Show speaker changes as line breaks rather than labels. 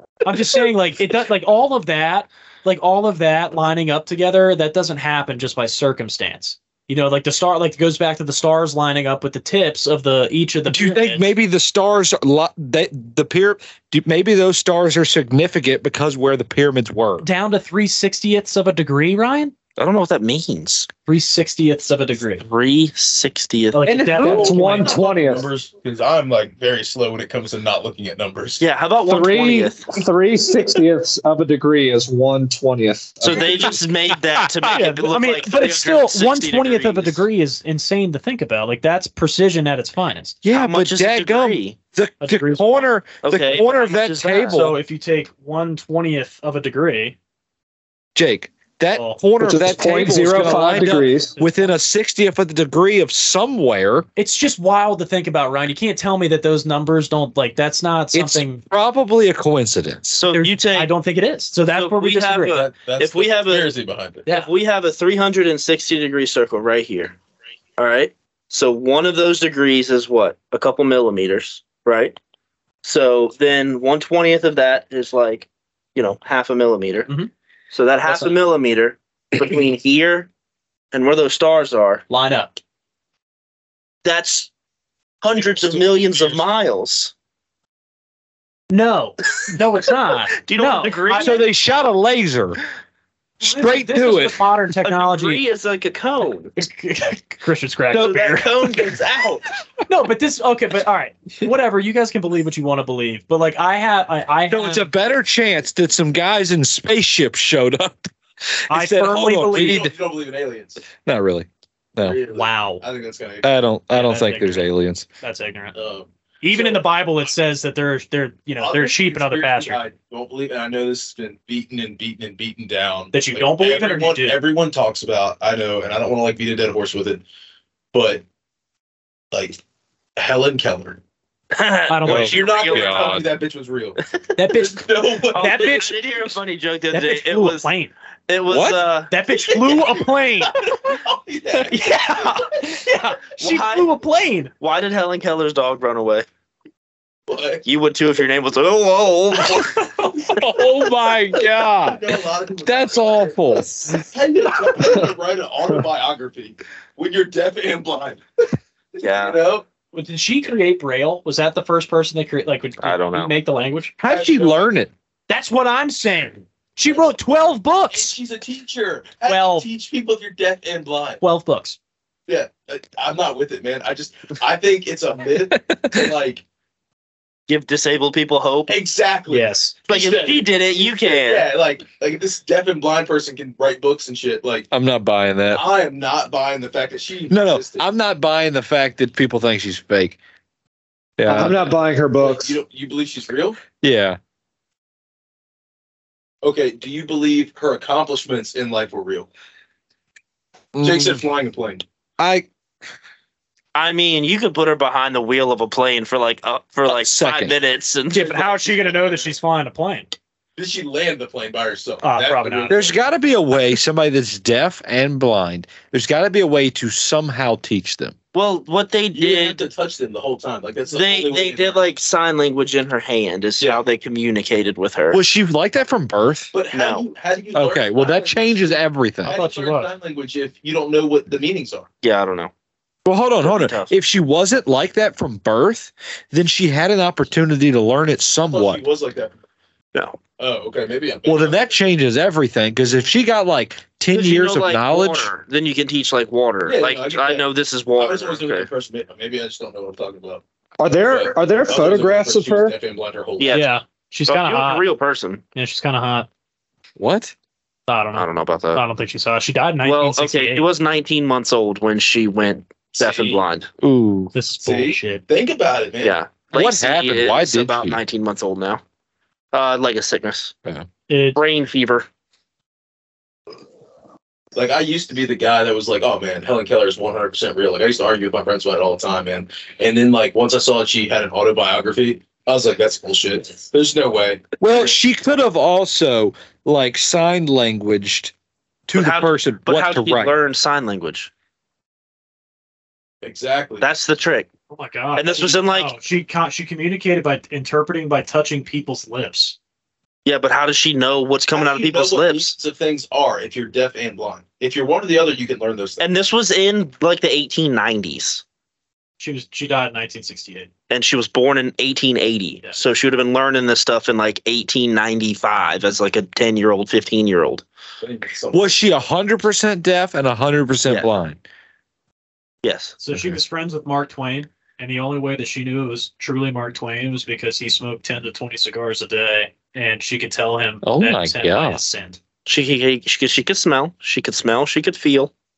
I'm just saying like it does like all of that, like all of that lining up together, that doesn't happen just by circumstance. You know, like the star like it goes back to the stars lining up with the tips of the each of the
Do you
pyramids.
think maybe the stars are lo- they, the pyramid? Maybe those stars are significant because where the pyramids were.
down to three sixtieths of a degree, Ryan?
I don't know what that means.
Three sixtieths of a degree.
360th.
Like
And
that-
it's
that's-
one twentieth.
Numbers, because I'm like very slow when it comes to not looking at numbers.
Yeah, how about 120th?
Three three sixtieths of a degree is one twentieth.
So they just made that to make
Ah, Yeah,
it look
I mean,
like
but it's still
360
one twentieth of a
degrees.
degree is insane to think about. Like that's precision at its finest.
Yeah,
How much
but
is a
dadgum,
degree?
the,
A
the
degree's
corner,
Okay,
the corner
how
of that
much is
table,
So if you take one twentieth of a degree,
Jake. That
Well,
corner
Which
of
is
that
point
table is
zero
going to
five
line up
degrees.
within a sixtieth of the degree of somewhere.
it's just wild to think about, Ryan. You can't tell me that those numbers don't like that's not
It's-
something.
Probably a coincidence.
So
there's-
you take
I don't think it is. So that's
So
where we,
we have
disagree.
a-
That, that's
If we
the
have a-
conspiracy behind it.
if we have a 360 degree circle right here. All right. So one of those degrees is what? A couple millimeters, right? So then one twentieth of that is like, you know, half a millimeter.
Mhm.
So that half
That's
a millimeter between here and where those stars are,
Line up.
that's hundreds of millions of miles.
No, no, it's not.
Do you know
no.
what degree?
so they shot a laser. straight
This
to
is
it.
with modern
A
technology.
degree is like a cone.
Christian's cracked
So
beer.
that cone gets out.
No, but this okay, but all right, whatever. You guys can believe what you want to believe, but like I have, I, I
So
have-
it's a better chance that some guys in spaceships showed up.
I
said,
firmly
"Hold on, we
believe.
You don't, you don't believe in aliens.
Not really. No,
Really.
Wow,
I think that's kind of.
I don't. I don't
I
think
think-
there's aliens.
that's ignorant.
Um,
Even in the Bible, it says that they're they're you know they're sheep and other
conspiracy
pastures.
I don't believe, and I know this has been beaten and beaten and beaten down.
That you don't believe in or you
everyone,
do?
Everyone talks about. I know, and I don't want to like beat a dead horse with it, but like Helen Keller,
I don't Oh like
Well,
you're not
real
going to tell
God.
me that bitch was real.
that bitch.
There's no way.
Oh, That
I
bitch-
did hear a funny joke the other
That
day.
bitch
It
flew a
was.
plane.
It was.
What?
uh
That bitch flew a plane.
Yeah.
yeah, yeah. She
Why?
flew a plane.
Why did Helen Keller's dog run away?
But
You would too if your name was. Oh, oh,
oh my
I
god,
know a lot of people-
that's awful.
Hey, you're not gonna write an autobiography when you're deaf and blind.
Yeah.
You know?
Well, Did she create Braille? Was that the first person that create like? Would
I don't know.
Make the language.
How'd she learn it?
That's what I'm saying. She wrote twelve
And
books.
she's a teacher. How
Well-
do you teach people if you're deaf and blind?
Twelve books.
Yeah, I- I'm not with it, man. I just I think it's a myth. that, like
give disabled people hope.
exactly.
Yes.
Like if she did it, you can.
Yeah, like like if this deaf and blind person can write books and shit. Like
I'm not buying that.
I am not buying the fact that she.
No, no,
existed.
I'm not buying the fact that people think she's fake. Yeah,
I'm not buying her books.
You don't, you believe she's real?
yeah.
Okay. Do you believe her accomplishments in life were real? Jake
Mm.
said flying a plane.
I
I mean, you could put her behind the wheel of a plane for like uh, for like
second.
five minutes and
Yeah, but how is she gonna know that she's flying a plane?
Did she land the plane by herself?
Uh, probably not.
Ah, there's got to be a way. Somebody that's deaf and blind. There's got to be a way to somehow teach them.
well, what they
You didn't have
did,
to touch them the whole time. Like that's the
they
only way
they
to-
did like sign language in her hand is how they communicated with her.
Was she like that from birth?
But how
No.
do you how do you? learn
Okay, well
sign
that
language?
changes everything.
How
I thought
do
you
you learn
was.
sign language if you don't know what the meanings are?
yeah, I don't know.
Well, hold on, hold on.
Pretty tough.
If she wasn't like that from birth, then she had an opportunity to learn it
I thought
somewhat.
She was like that.
No.
Oh, okay. Maybe I'm.
Well, then that changes everything because if she got like 10
If you
years
know,
of
like,
knowledge,
water, then you can teach like water.
Yeah,
like
no, I get
I,
that.
know this is
I
water.
was always doing the
okay.
first bit, but maybe I just don't know what I'm talking about.
Are there are there
I was always
photographs
the
of
first- she was
her?
deaf and blind her whole
Yeah,
Yeah,
life.
she's
So if
kind
you
of
were a
hot.
real person.
Yeah, she's kind of hot.
what?
I don't know.
I don't know about that.
I don't think she saw. it. She died in
well, okay,
1968.
she was 19 months old when she went deaf and
See?
blind.
Ooh.
this is
See?
bullshit.
Think about it, man.
Yeah.
What
Lacey
happened? Why
is
did
about
she?
19 months old now? Uh, like a sickness,
It,
brain fever.
Like I used to be the guy that was like, "Oh man, Helen Keller is 100 percent real." Like I used to argue with my friends about it all the time, man. And then like once I saw that she had an autobiography, I was like, "That's bullshit. There's no way."
Well, she could have also like sign languaged to
But
the
how-
person
But how
what to
did you
write.
learn sign language?
Exactly.
That's the trick.
oh my god!
And this was in, like-
oh, she con- she communicated by interpreting by touching people's lips.
Yeah, but how does she know what's coming
How
out of
do you know
people's
what
lips?
pieces Of things are if you're deaf and blind. If you're one or the other, you can learn those things.
And this was in like the 1890s,
She was she died in 1968.
and she was born in 1880.
Yeah.
So she would have been learning this stuff in like 1895 as like a 10 year old, 15 year old.
Was she 100% deaf and 100%
Yeah.
blind?
Yes.
So she
Okay.
was friends with Mark Twain, and the only way that she knew it was truly Mark Twain was because he smoked 10 to 20 cigars a day, and she could tell him.
Oh
that
my
10
God.
is sin.
She could, she could, she could smell. She could smell. She could feel.